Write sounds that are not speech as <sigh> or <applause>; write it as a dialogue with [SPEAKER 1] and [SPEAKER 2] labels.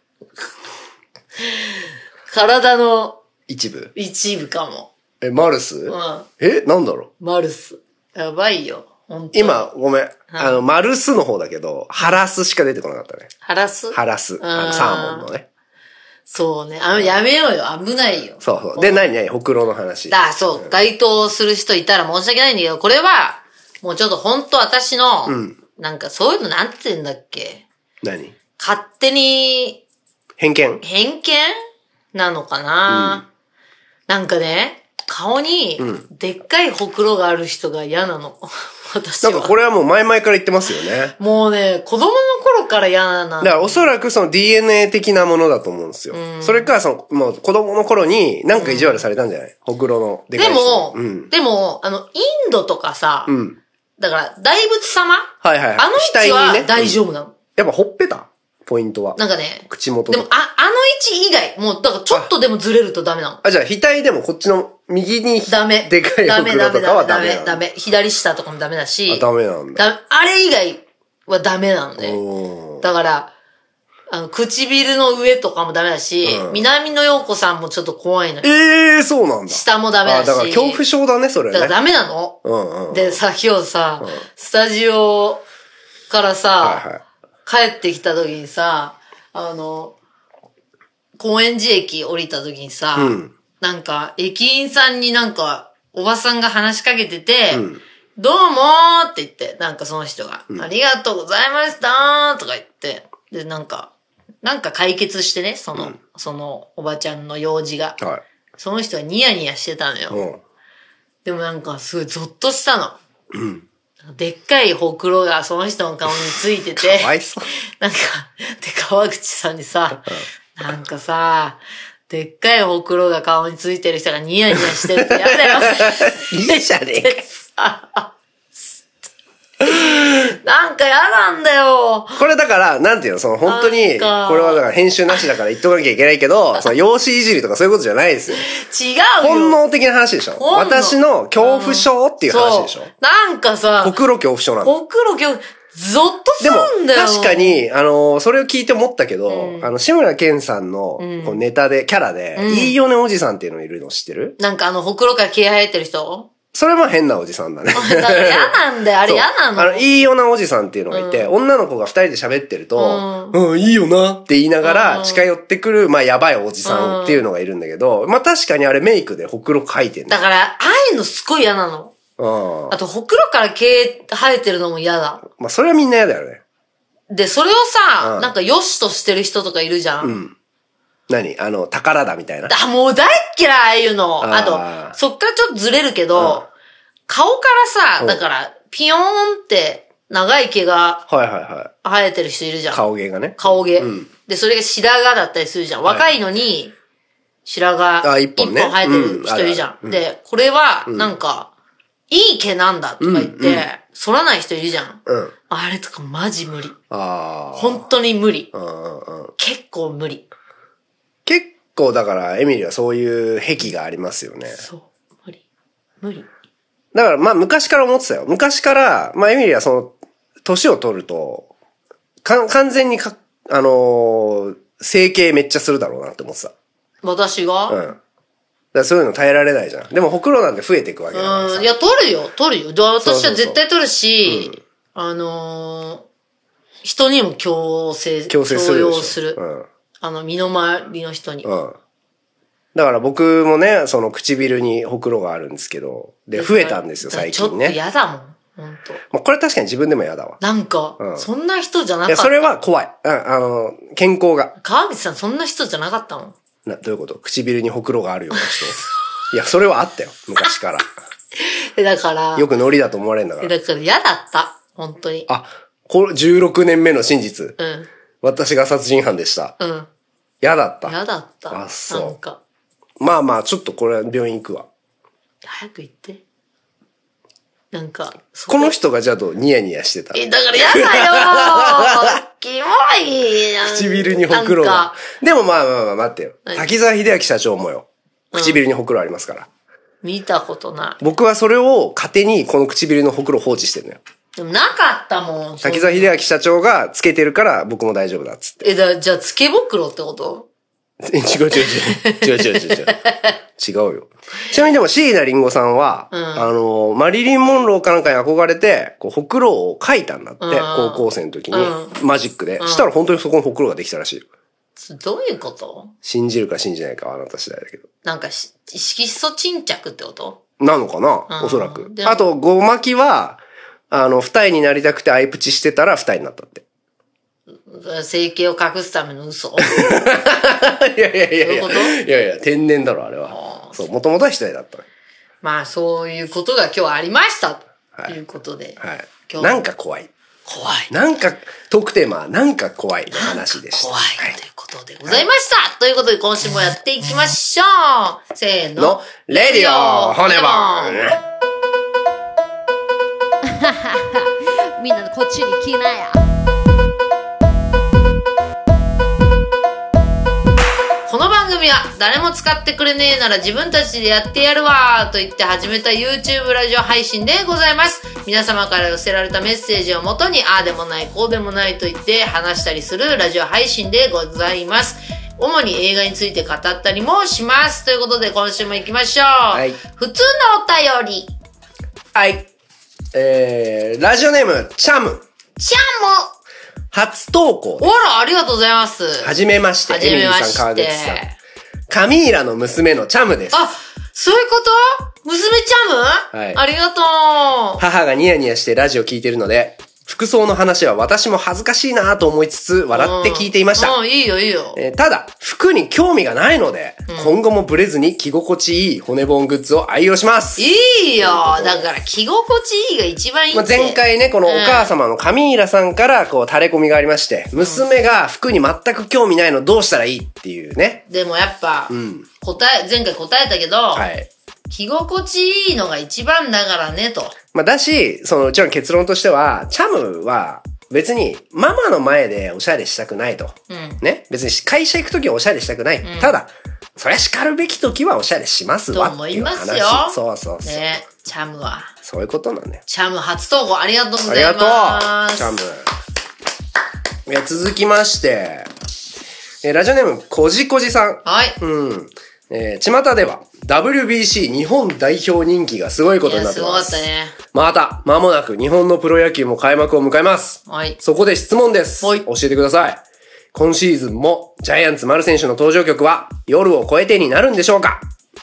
[SPEAKER 1] 体の
[SPEAKER 2] 一部。
[SPEAKER 1] 一部かも。
[SPEAKER 2] え、マルス
[SPEAKER 1] うん。
[SPEAKER 2] え、なんだろう
[SPEAKER 1] マルス。やばいよ。本当に。
[SPEAKER 2] 今、ごめん。あの、マルスの方だけど、ハラスしか出てこなかったね。
[SPEAKER 1] ハラス
[SPEAKER 2] ハラス。あ
[SPEAKER 1] うん
[SPEAKER 2] の、サーモンのね。
[SPEAKER 1] そうね。あやめようよ。危ないよ。
[SPEAKER 2] そうそう。で、何何ほくろの話。
[SPEAKER 1] だ、そう。該当する人いたら申し訳ないんだけど、これは、もうちょっと本当私の、なんかそういうのなんて言うんだっけ
[SPEAKER 2] 何
[SPEAKER 1] 勝手に
[SPEAKER 2] 偏見
[SPEAKER 1] 偏見なのかな、なんかね、顔に、でっかいほくろがある人が嫌なの。 <laughs> 私
[SPEAKER 2] な
[SPEAKER 1] は。
[SPEAKER 2] んかこれはもう前々から言ってますよね。
[SPEAKER 1] もうね、子供の頃から嫌なの
[SPEAKER 2] だからおそらくその DNA 的なものだと思うんですよ。それか、その、もう子供の頃になんか意地悪されたんじゃないほくろのでかい
[SPEAKER 1] で
[SPEAKER 2] 人
[SPEAKER 1] も、
[SPEAKER 2] うん。
[SPEAKER 1] でも、あの、インドとかさ、
[SPEAKER 2] うん。
[SPEAKER 1] だから、大仏様
[SPEAKER 2] はいはいはい。
[SPEAKER 1] あの位置
[SPEAKER 2] 額に
[SPEAKER 1] は
[SPEAKER 2] ね
[SPEAKER 1] 大丈夫なの。
[SPEAKER 2] やっぱほっぺたポイントは。
[SPEAKER 1] なんかね、
[SPEAKER 2] 口元
[SPEAKER 1] で
[SPEAKER 2] と
[SPEAKER 1] も
[SPEAKER 2] か、。
[SPEAKER 1] あ、あの位置以外、もう、だからちょっとでもずれるとダメなの。
[SPEAKER 2] あ、じゃあ、額でもこっちの右にひ
[SPEAKER 1] ダメ。
[SPEAKER 2] でかい
[SPEAKER 1] ダ
[SPEAKER 2] ほ
[SPEAKER 1] メ、
[SPEAKER 2] く
[SPEAKER 1] ダ
[SPEAKER 2] ろ
[SPEAKER 1] メ、
[SPEAKER 2] とか
[SPEAKER 1] ダ
[SPEAKER 2] は
[SPEAKER 1] メ、ダ
[SPEAKER 2] ダメ
[SPEAKER 1] メ
[SPEAKER 2] な、んだ。
[SPEAKER 1] ダメ。左下とかもダメだし、
[SPEAKER 2] あダメなんだ。
[SPEAKER 1] だあれ以外はダメなのね。
[SPEAKER 2] おー
[SPEAKER 1] だから、あの、唇の上とかもダメだし、
[SPEAKER 2] うん
[SPEAKER 1] 南野陽子さんもちょっと怖いのよ。
[SPEAKER 2] ええー、そうなんだ。
[SPEAKER 1] 下もダメだし
[SPEAKER 2] あだから恐怖症だね、それ
[SPEAKER 1] だから
[SPEAKER 2] ね。
[SPEAKER 1] ダメなの。
[SPEAKER 2] うんうん。
[SPEAKER 1] でさ、今日さ、
[SPEAKER 2] ん
[SPEAKER 1] スタジオから
[SPEAKER 2] はいは
[SPEAKER 1] さ
[SPEAKER 2] い、
[SPEAKER 1] 帰ってきた時にさ、あの、高円寺駅降りた時にさ、
[SPEAKER 2] うん
[SPEAKER 1] なんか、駅員さんになんか、おばさんが話しかけてて、
[SPEAKER 2] ん
[SPEAKER 1] どうもーって言って、なんかその人が、ありがとうございましたーとか言って、で、なんか、なんか解決してね、その、そのおばちゃんの用事が。
[SPEAKER 2] はい。
[SPEAKER 1] その人がニヤニヤしてたのよ。
[SPEAKER 2] うん。
[SPEAKER 1] でもなんかすごいゾッとしたの。でっかいほくろがその人の顔についてて、
[SPEAKER 2] かわいそう。
[SPEAKER 1] なんか、で、川口さんにさ、なんかさ、でっかいほくろが顔についてる人がニヤニヤしてるってやだよ。
[SPEAKER 2] <laughs> いいじゃねえか。
[SPEAKER 1] なんかやなんだよ。
[SPEAKER 2] これだから、なんていうの、その本当に、こ
[SPEAKER 1] なん
[SPEAKER 2] れ
[SPEAKER 1] か
[SPEAKER 2] はだから編集なしだから言っとかなきゃいけないけ
[SPEAKER 1] <laughs>
[SPEAKER 2] ど、その容姿いじりとかそういうことじゃないですよ。
[SPEAKER 1] 違うよ。
[SPEAKER 2] 本能的な話でしょ。
[SPEAKER 1] 本能
[SPEAKER 2] 私の恐怖症っていう話でしょ
[SPEAKER 1] そう。なんかさ、
[SPEAKER 2] ほくろ恐怖症なんだ。
[SPEAKER 1] ほくろ今日、ゾッとす
[SPEAKER 2] でも
[SPEAKER 1] るんだよ。
[SPEAKER 2] 確か。に、あの、それを聞いて思ったけど、あの、志村けんさんの
[SPEAKER 1] うん
[SPEAKER 2] こうネタで、キャラで、
[SPEAKER 1] うん
[SPEAKER 2] いいよねおじさんっていうのいるの知ってる
[SPEAKER 1] なんかあの、ほくろから毛生えてる人
[SPEAKER 2] それも変なおじさんだね。
[SPEAKER 1] なんか嫌なんだよ。あれ嫌な
[SPEAKER 2] そうあ
[SPEAKER 1] の。
[SPEAKER 2] の、いいよなおじさんっていうのがいて、女の子が二人で喋ってると、うん、いいよなって言いなが
[SPEAKER 1] う
[SPEAKER 2] ら
[SPEAKER 1] ん
[SPEAKER 2] 近寄ってくる、まあ、やばいおじさんっていうのがいるんだけど、まあ、確かにあれメイクでほくろ描いてん
[SPEAKER 1] だ
[SPEAKER 2] だ。
[SPEAKER 1] から、ああいうのすごい嫌なの。
[SPEAKER 2] うん
[SPEAKER 1] あ。と、ほくろから毛生えてるのも嫌だ。
[SPEAKER 2] まあ、それはみんな嫌だよね。
[SPEAKER 1] で、それをさ、
[SPEAKER 2] うん
[SPEAKER 1] なんか良しとしてる人とかいるじゃん。
[SPEAKER 2] 何あの、宝だみたいな。
[SPEAKER 1] あ、もう大っ嫌い、ああいうの。
[SPEAKER 2] あー
[SPEAKER 1] あと、そっからちょっとずれるけ
[SPEAKER 2] うん
[SPEAKER 1] ど、顔から
[SPEAKER 2] う
[SPEAKER 1] さ、
[SPEAKER 2] ん
[SPEAKER 1] だから、ピヨーンって長い毛が
[SPEAKER 2] はいはいは
[SPEAKER 1] 生えてる人いるじゃ
[SPEAKER 2] い。
[SPEAKER 1] ん。
[SPEAKER 2] 顔芸がね。
[SPEAKER 1] 顔毛、
[SPEAKER 2] うん
[SPEAKER 1] で、それが白髪だったりするじゃん。
[SPEAKER 2] はい
[SPEAKER 1] 若いのに、白髪、
[SPEAKER 2] あ一
[SPEAKER 1] 一
[SPEAKER 2] 本
[SPEAKER 1] 本
[SPEAKER 2] ね
[SPEAKER 1] 生えてる人いるじゃん。
[SPEAKER 2] うんあるあ
[SPEAKER 1] で、これは、なんか、いい毛なんだとか言って、
[SPEAKER 2] うんうん
[SPEAKER 1] 剃らない人いるじゃん。
[SPEAKER 2] うん。
[SPEAKER 1] あれとかマジ無理。
[SPEAKER 2] ああ。
[SPEAKER 1] 本当に無理。
[SPEAKER 2] うんうんうん。
[SPEAKER 1] 結構無理。
[SPEAKER 2] 結構だから、エミリーはそういう癖がありますよね。
[SPEAKER 1] そう。無理。無理。
[SPEAKER 2] だから、まあ、昔から思ってたよ。昔から、まあ、エミリーはその、年を取ると、かん、完全にか、あのー整形めっちゃするだろうなって思ってた。
[SPEAKER 1] 私が、
[SPEAKER 2] うん。だからそういうの耐えられないじゃん。でも、ほくろなんて増えていくわけだから
[SPEAKER 1] う
[SPEAKER 2] さ
[SPEAKER 1] ん、い。や、取るよ、取るよ。で
[SPEAKER 2] そうそう
[SPEAKER 1] 私
[SPEAKER 2] そう
[SPEAKER 1] は絶対取るし、あのー人にも強制、
[SPEAKER 2] 強制する
[SPEAKER 1] 強
[SPEAKER 2] でしょ。
[SPEAKER 1] 要する。
[SPEAKER 2] うん。
[SPEAKER 1] あの、身の回りの人に。
[SPEAKER 2] うん。だから僕もね、その唇にほくろがあるんですけど、で、増えたんですよ、
[SPEAKER 1] だから
[SPEAKER 2] 最近
[SPEAKER 1] ちょっと
[SPEAKER 2] ね。
[SPEAKER 1] 嫌だもん、本当
[SPEAKER 2] まあ、これ確かに自分でも嫌だわ。
[SPEAKER 1] なんか、
[SPEAKER 2] うん
[SPEAKER 1] そんな人じゃないかっ
[SPEAKER 2] や、
[SPEAKER 1] た。
[SPEAKER 2] それは怖い。うんあの、健康が。
[SPEAKER 1] 川口さん、そんな人じゃなかったもん。
[SPEAKER 2] な、どういうこと唇にほくろがあるような人。 <laughs> いや、それはあったよ。
[SPEAKER 1] <laughs>
[SPEAKER 2] 昔から。
[SPEAKER 1] え、だから、
[SPEAKER 2] よくノリだと思われるんだか
[SPEAKER 1] え、
[SPEAKER 2] ら。
[SPEAKER 1] だから嫌だった。本当に。
[SPEAKER 2] あ、これ16年目の真実。
[SPEAKER 1] うん。
[SPEAKER 2] 私が殺人犯でした。
[SPEAKER 1] うん。
[SPEAKER 2] 嫌だった。
[SPEAKER 1] 嫌だった。
[SPEAKER 2] あそう
[SPEAKER 1] なんか、
[SPEAKER 2] まあまあ、ちょっとこれは病院行くわ。
[SPEAKER 1] 早く行って。なんか、そ
[SPEAKER 2] この人がじゃあどうニヤニヤしてた。
[SPEAKER 1] え、だから嫌だよー
[SPEAKER 2] <laughs>
[SPEAKER 1] キモいなん
[SPEAKER 2] 唇にほくろ
[SPEAKER 1] なん
[SPEAKER 2] が
[SPEAKER 1] か。
[SPEAKER 2] でもまあまあまあ、待ってよ。
[SPEAKER 1] はい
[SPEAKER 2] 滝沢秀明社長もよ。
[SPEAKER 1] ん
[SPEAKER 2] 唇にほくろありますから。
[SPEAKER 1] 見たことない。
[SPEAKER 2] 僕はそれを糧にこの唇のほくろを放置してるのよ。
[SPEAKER 1] でもなかったもん。
[SPEAKER 2] 滝沢秀明社長がつけてるから僕も大丈夫だっつって。
[SPEAKER 1] え、だ、じゃあ、つけ袋ってこと
[SPEAKER 2] え <laughs> 違う違う違う。違う違う違う違う。違うよ。ちなみにでも、椎名林檎さんは、
[SPEAKER 1] うん
[SPEAKER 2] あの、マリリン・モンローかなんかに憧れて、こう、ほくろを描いたんだって、
[SPEAKER 1] うん
[SPEAKER 2] 高校生の時に、
[SPEAKER 1] う
[SPEAKER 2] マジックで。したら本当にそこにほくろができたらしいよ。
[SPEAKER 1] どういうこと
[SPEAKER 2] 信じるか信じないかはあなた次第だけど。
[SPEAKER 1] なんかし、色素沈着ってこと
[SPEAKER 2] なのかな、
[SPEAKER 1] うん
[SPEAKER 2] おそらく
[SPEAKER 1] で。も
[SPEAKER 2] あと、ごまきは、あの、二重になりたくてアイプチしてたら二重になったって。 <laughs>
[SPEAKER 1] 整形を隠すための嘘。 <laughs>
[SPEAKER 2] いやいやいやいや。
[SPEAKER 1] そういう
[SPEAKER 2] いやいや、天然だろ、あれは
[SPEAKER 1] あ。ー
[SPEAKER 2] そう、もともとは一重だったね。
[SPEAKER 1] まあ、そういうことが今日ありました。
[SPEAKER 2] は
[SPEAKER 1] と
[SPEAKER 2] い
[SPEAKER 1] いうことで。
[SPEAKER 2] はい。
[SPEAKER 1] 今日
[SPEAKER 2] なんか怖い。
[SPEAKER 1] 怖い。
[SPEAKER 2] なんか、トークテーマ、なんか怖いの話でした。
[SPEAKER 1] 怖い
[SPEAKER 2] は。
[SPEAKER 1] ということでございました。ということで、今週もやっていきましょう。せーの。
[SPEAKER 2] の、レディオ、骨
[SPEAKER 1] 骨
[SPEAKER 2] 盤
[SPEAKER 3] みんなこっちに来なや。
[SPEAKER 1] この番組は誰も使ってくれねえなら自分たちでやってやるわーと言って始めた YouTube ラジオ配信でございます。皆様から寄せられたメッセージをもとにああでもないこうでもないと言って話したりするラジオ配信でございます。主に映画について語ったりもします。ということで今週も行きましょう。
[SPEAKER 2] い
[SPEAKER 1] 普通のお便り。
[SPEAKER 2] はい。えー、ラジオネーム、チャム。
[SPEAKER 1] シャ
[SPEAKER 2] 初投稿
[SPEAKER 1] ンも。
[SPEAKER 2] で
[SPEAKER 1] おら、ありがとうございます。
[SPEAKER 2] す。はじめまして、
[SPEAKER 1] は
[SPEAKER 2] エ
[SPEAKER 1] じ
[SPEAKER 2] ミリ
[SPEAKER 1] め
[SPEAKER 2] ー
[SPEAKER 1] ま
[SPEAKER 2] さん、
[SPEAKER 1] して
[SPEAKER 2] 川口さん。カミーラの娘のチャムです。
[SPEAKER 1] あ、そういうこと娘ちゃむ
[SPEAKER 2] はい
[SPEAKER 1] ありがとう。
[SPEAKER 2] 母がニヤニヤしてラジオ聞いてるので、服装の話は私も恥ずかしいなと思いつつ、笑って聞いていました。
[SPEAKER 1] うん、うんいいよいいよ。
[SPEAKER 2] えーただ、服に興味がないので、今後もブレずに着心地いい骨ボングッズを愛用します。
[SPEAKER 1] いいよだから着心地いいが一番いいって。
[SPEAKER 2] まあ、前回ね、このお母様のカミーラさんから、こう、垂れ込みがありまして、娘が服に全く興味ないのどうしたらいいっていうね。
[SPEAKER 1] でもやっぱ、
[SPEAKER 2] ん
[SPEAKER 1] 答え、前回答えたけど、
[SPEAKER 2] はい。
[SPEAKER 1] 着心地いいのが一番だからね、と。
[SPEAKER 2] まあ、だし、その、うちの結論としては、チャムは、別に、ママの前でおしゃれしたくないと。
[SPEAKER 1] うん。
[SPEAKER 2] ね。別に、会社行くときはおしゃれしたくない。ただ、そりゃ叱るべきときはおしゃれしますわっていう話。
[SPEAKER 1] と思います
[SPEAKER 2] そうそうそう。
[SPEAKER 1] ねチャムは。
[SPEAKER 2] そういうことなんだよ。
[SPEAKER 1] チャム初投稿ありがとうご
[SPEAKER 2] あ
[SPEAKER 1] ざ
[SPEAKER 2] り
[SPEAKER 1] い
[SPEAKER 2] がと
[SPEAKER 1] ま
[SPEAKER 2] う、
[SPEAKER 1] す。
[SPEAKER 2] チャム。え続きまして、えーラジオネーム、こじこじさん。
[SPEAKER 1] はい。
[SPEAKER 2] うん。えー、巷では、WBC 日本代表人気がすごいこ
[SPEAKER 1] い
[SPEAKER 2] とに
[SPEAKER 1] や、
[SPEAKER 2] なって
[SPEAKER 1] すごか
[SPEAKER 2] ま
[SPEAKER 1] っ
[SPEAKER 2] す。
[SPEAKER 1] たね。
[SPEAKER 2] また、間もなく日本のプロ野球も開幕を迎えます。
[SPEAKER 1] はい。
[SPEAKER 2] そこで質問です。
[SPEAKER 1] はい
[SPEAKER 2] 教えてください。今シーズンも、ジャイアンツ丸選手の登場曲は、夜を越えてになるんでしょうか